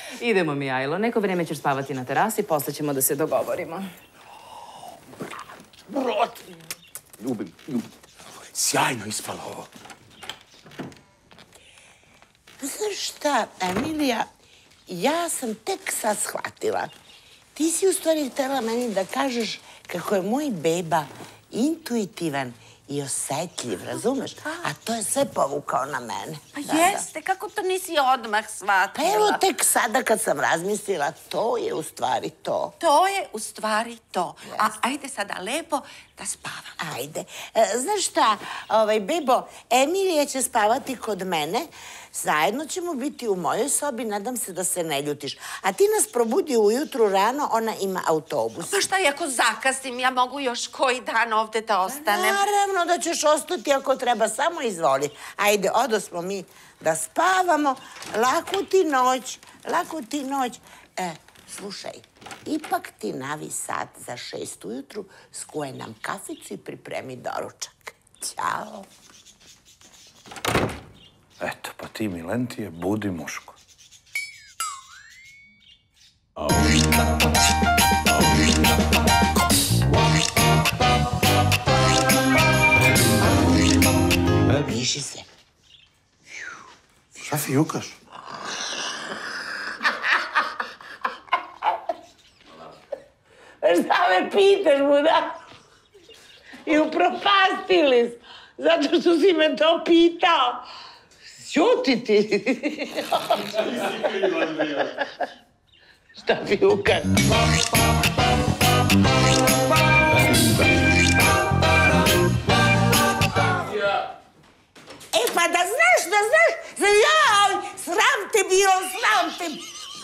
Idemo, Mijajlo, neko vrijeme ćeš spavati na terasi, posle ćemo da se dogovorimo. Ljubim, ljubim. Sjajno ispalo ovo. Znaš šta, Emilija, ja sam tek sad shvatila. Ti si u stvari htjela meni da kažeš kako je moj beba intuitivan i osjetljiv, razumeš? A to je sve povukao na mene. Pa Da, da. jeste, kako to nisi odmah shvatila? Pa evo tek sada kad sam razmislila, to je u stvari to. To je u stvari to. A ajde sada lepo da spavamo. Ajde. E, znaš šta, ovaj, Bebo, Emilija će spavati kod mene. Zajedno ćemo biti u mojoj sobi, nadam se da se ne ljutiš. A ti nas probudi ujutru rano, ona ima autobus. Pa šta ako zakasnim, ja mogu još koji dan ovde da ostanem. Naravno da ćeš ostati ako treba, samo izvoli. Ajde, odosmo mi da spavamo. Laku ti noć, laku ti noć. E, slušaj, ipak ti navi sat za šest ujutru, skuje nam kaficu i pripremi doručak. Ćao. Eto, pa ti, Milentije, budi muško. Piši se. Šta fijukaš? Šta me pitaš, buda? I upropastili zato što si me to pitao. Ćuti ti. Šta fijukaš? E pa da znaš, da znaš, da jaj, sram te bilo, sram te.